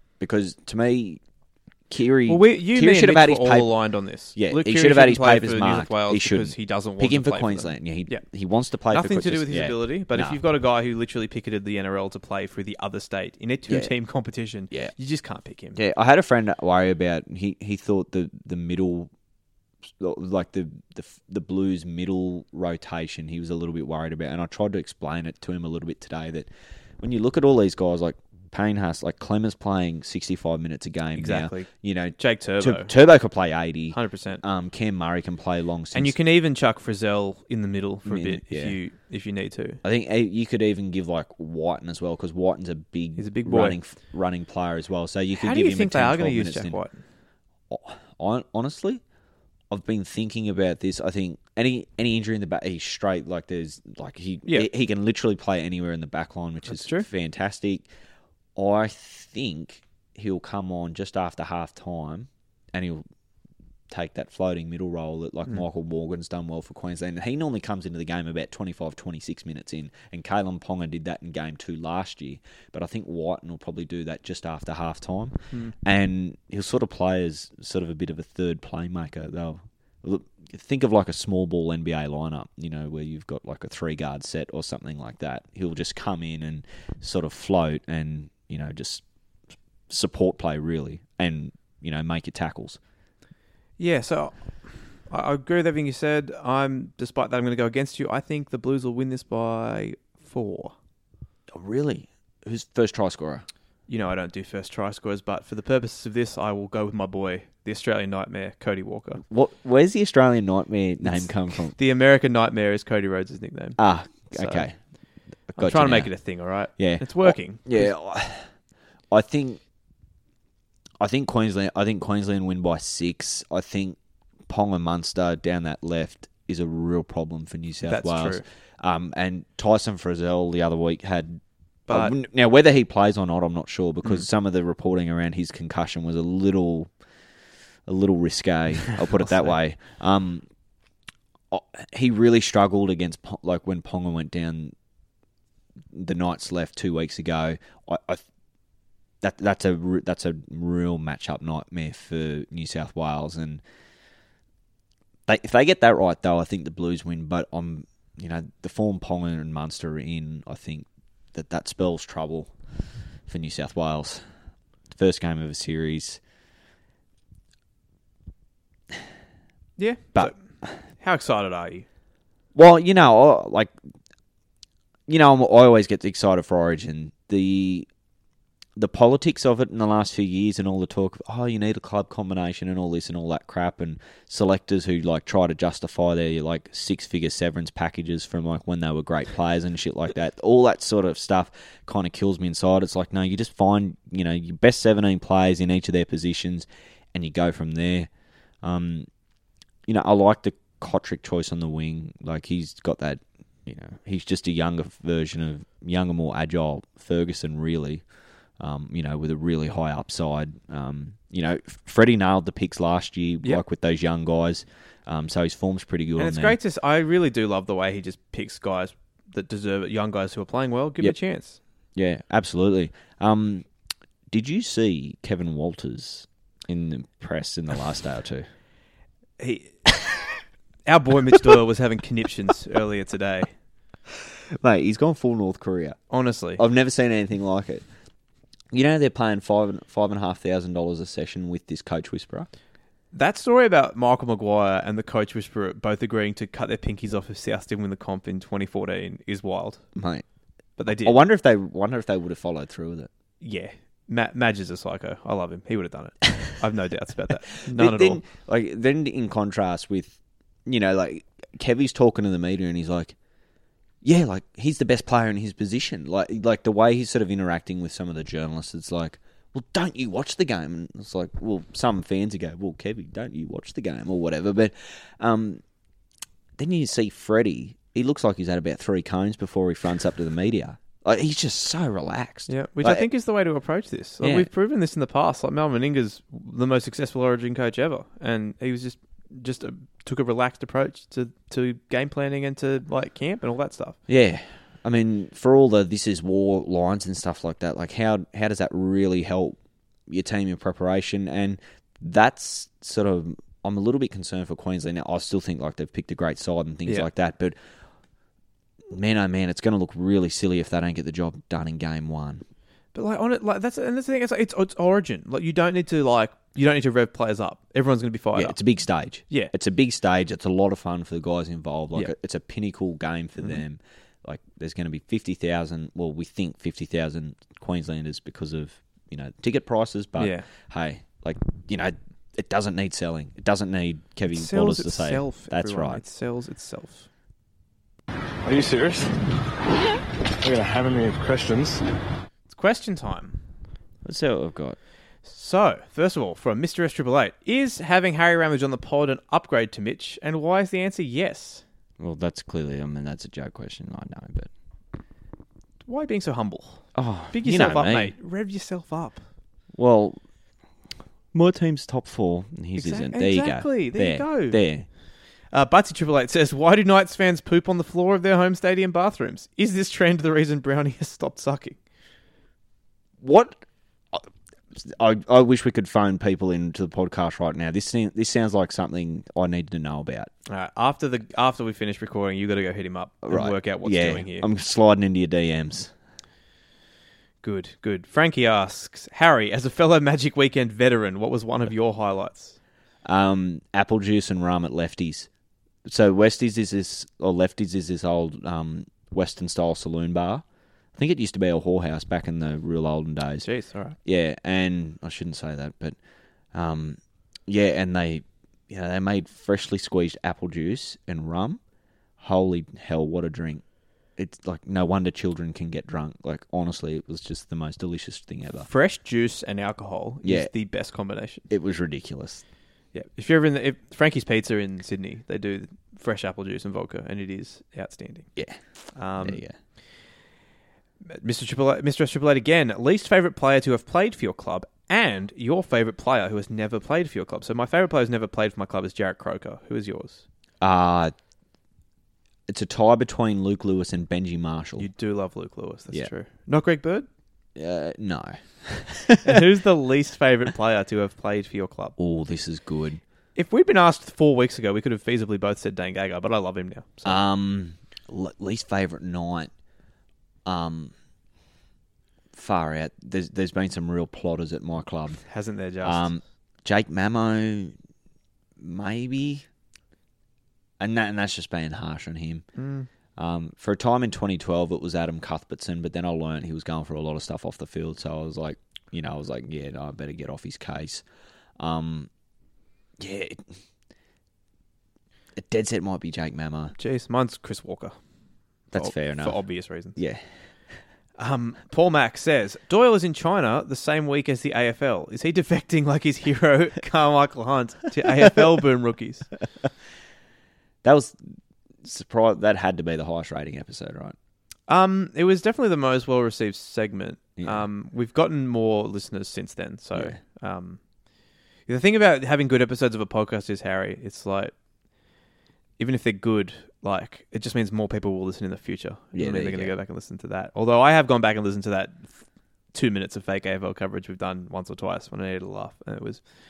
because to me, Kiri, Well, we, you, Kiri me, should and have had Mitch his were all paper. aligned on this. Yeah, Luke he Keary should have had his shouldn't play papers for New South marked. Wales he because should. he doesn't want pick to him for play them. Queensland. yeah, he, Yeah. he wants to play. Nothing for to do Queensland. with his Yeah. ability, but if Nah. you've got a guy who literally picketed the NRL to play for the other state in a two-team competition, Yeah. you just can't pick him. Yeah, I had a friend worry about he he thought the the middle like the the the Blues middle rotation he was a little bit worried about and I tried to explain it to him a little bit today that when you look at all these guys like Payne Huss like Clemmer's playing 65 minutes a game now. Exactly. you know Tur- Jake Turbo, Turbo could play 80 hundred percent. um Cam Murray can play long since And you can even chuck Frizzell in the middle for a Minute, bit if yeah. you if you need to. I think eh, you could even give like Whiten as well because Whiten's a big He's a big boy. running running player as well so you could How do give you him think a they 10, are 12 going to use minute Jack stint. White? Hon- honestly, I've been thinking about this. I think any any injury in the back, he's straight. Like there's like he Yeah. he, he can literally play anywhere in the back line, which is true. fantastic. I think he'll come on just after half time, and he'll take that floating middle role that like Michael Morgan's done well for Queensland. He normally comes into the game about 25, 26 minutes in, and Kalen Ponga did that in game two last year. But I think Whiten will probably do that just after half time, and he'll sort of play as sort of a bit of a third playmaker. They'll look, think of like a small ball NBA lineup, you know, where you've got like a three guard set or something like that. He'll just come in and sort of float and you know just support play really, and you know make your tackles. Yeah, so I I agree with everything you said. I'm, despite that, I'm going to go against you. I think the Blues will win this by four. Oh, really? Who's first try scorer? You know, I don't do first try scores, but for the purposes of this, I will go with my boy, the Australian nightmare, Cody Walker. What? Where's the Australian nightmare name come from? The American nightmare is Cody Rhodes' nickname. Ah, So, okay. I'm trying to make it a thing, all right? Yeah. It's working. yeah, I- I think. I think Queensland. I think Queensland win by six. I think Pong and Munster down that left is a real problem for New South That's Wales. true. Um, and Tyson Frizzell the other week had. But- I wouldn't- now whether he plays or not, I'm not sure because some of the reporting around his concussion was a little, a little risque. I'll put it that way. Um, I- he really struggled against Po- like when Ponga went down the Knights left two weeks ago. I, I that that's a r- that's a real matchup nightmare for New South Wales, and they, if they get that right, though, I think the Blues win. But I'm you know the form Ponga and Munster are in, I think that that spells trouble for New South Wales. First game of a series, Yeah. but so how excited are you? Well, you know, I- like, you know, I'm, I always get excited for Origin. The the politics of it in the last few years and all the talk of oh, you need a club combination and all this and all that crap and selectors who like try to justify their like six figure severance packages from like when they were great players and shit like that. All that sort of stuff kind of kills me inside. It's like no, you just find you know your best seventeen players in each of their positions and you go from there. Um, you know, I like the Kotrick choice on the wing. Like he's got that, you know, he's just a younger version of younger, more agile Ferguson, really. Um, you know, with a really high upside. Um, you know, F- Freddie nailed the picks last year, Yep. like with those young guys. Um, so his form's pretty good. And on it's there. great to. s- I really do love the way he just picks guys that deserve it, young guys who are playing well. Give Yep. them a chance. Yeah, absolutely. Um, did you see Kevin Walters in the press in the last day or two? He, our boy Mitch Doyle was having conniptions earlier today. Mate, he's gone full North Korea. Honestly, I've never seen anything like it. You know they're paying five and five and a half thousand dollars a session with this coach whisperer. that story about Michael Maguire and the coach whisperer both agreeing to cut their pinkies off if South didn't win the comp in 2014 is wild. Mate, But they did. I wonder if they wonder if they would have followed through with it. yeah, Ma- Madge is a psycho. I love him. He would have done it. I've no doubts about that. Then- None at then, all. Like then in contrast with, you know, like Kevy's talking to the media and he's like, yeah, like he's the best player in his position. Like like the way he's sort of interacting with some of the journalists, it's like, well, don't you watch the game? And it's like, well, some fans are go, well, Kevy, don't you watch the game or whatever. But um, then you see Freddie. He looks like he's had about three cones before he fronts up to the media. Like he's just so relaxed. Yeah, which Like, I think is the way to approach this. Like, Yeah. We've proven this in the past. Like Mal Meninga's the most successful Origin coach ever, and he was just just a, took a relaxed approach to to game planning and to like camp and all that stuff. Yeah. I mean, for all the this is war lines and stuff like that, like how how does that really help your team in preparation, and that's sort of I'm a little bit concerned for Queensland. Now I still think like they've picked a great side and things Yeah. like that, but man, oh man, it's going to look really silly if they don't get the job done in game one. But like on it, like that's and that's the thing. It's like, it's, it's Origin. Like you don't need to like you don't need to rev players up. Everyone's going to be fired yeah, up. it's a big stage. Yeah. it's a big stage. It's a lot of fun for the guys involved. Like Yeah. Mm-hmm. it's a pinnacle game for them. Like there's going to be fifty thousand. Well, we think fifty thousand Queenslanders because of you know ticket prices. But Yeah. hey, like you know, it doesn't need selling. It doesn't need Kevin It Borders sells to say. itself. That's everyone. right. It sells itself. Are you serious? You're gonna hammer me with questions. It's question time. Let's see what we've got. So, first of all, from Mr. S Triple Eight, is having Harry Ramage on the pod an upgrade to Mitch, and why is the answer yes? Well, that's clearly. I mean, that's a joke question. I know, but Why being so humble? oh, Big you know yourself up, me. mate. Rev yourself up. Well, my team's top four, and his Exac- isn't. There exactly. you go. There you go. There. Uh, Butsy Triple Eight says, "Why do Knights fans poop on the floor of their home stadium bathrooms? Is this trend the reason Brownie has stopped sucking?" what I, I wish we could phone people into the podcast right now. This seem- this sounds like something I needed to know about. All right. After the after we finish recording, you got to go hit him up and work out what's yeah, doing here. I'm sliding into your DMs. Good, good. Frankie asks Harry, as a fellow Magic Weekend veteran, what was one of your highlights? Um, apple juice and rum at Lefties. So Westies is this or Lefties is this old um, Western style saloon bar. I think it used to be a whorehouse back in the real olden days. Jeez, all right. Yeah, and I shouldn't say that, but um, yeah, and they, you know, they made freshly squeezed apple juice and rum. Holy hell, what a drink! It's like no wonder children can get drunk. Like honestly, it was just the most delicious thing ever. Fresh juice and alcohol Yeah. is the best combination. It was ridiculous. Yeah, if you're ever in the, if Frankie's Pizza in Sydney, they do fresh apple juice and vodka, and it is outstanding. Yeah, Um, there you go. Mr. Triple Eight- Mr. S Triple Eight again. Least favorite player to have played for your club, and your favorite player who has never played for your club. So my favorite player who's never played for my club is Jarrett Croker. Who is yours? Uh it's a tie between Luke Lewis and Benji Marshall. You do love Luke Lewis. That's Yeah. true. Not Greg Bird. Uh, no, And who's the least favorite player to have played for your club? oh, this is good. If we'd been asked four weeks ago, we could have feasibly both said Dan Gagai, but I love him now. So. Um, l- least favorite night. Um, far out. There's there's been some real plotters at my club. Hasn't there just? Um, Jake Mamo, maybe, and that and that's just being harsh on him. Mm, Um, for a time in 2012, it was Adam Cuthbertson, but then I learned he was going for a lot of stuff off the field, so I was like, you know, I was like, yeah, no, I better get off his case. Um, yeah, it, a dead set might be Jake Mamo. Jeez, mine's Chris Walker. That's Oh, For- fair enough. For obvious reasons. Yeah. Um, Paul Mack says Doyle is in China the same week as the AFL. Is he defecting like his hero Carmichael Hunt to AFL boom rookies? That was surprise that had to be the highest rating episode, right? Um, it was definitely the most well received segment. Yeah. Um, we've gotten more listeners since then. So, um, the thing about having good episodes of a podcast is Harry. It's like, even if they're good, like it just means more people will listen in the future. It Yeah, doesn't there mean they're you going to go. go back and listen to that. Although I have gone back and listened to that f- two minutes of fake AFL coverage we've done once or twice when I needed a laugh, and it was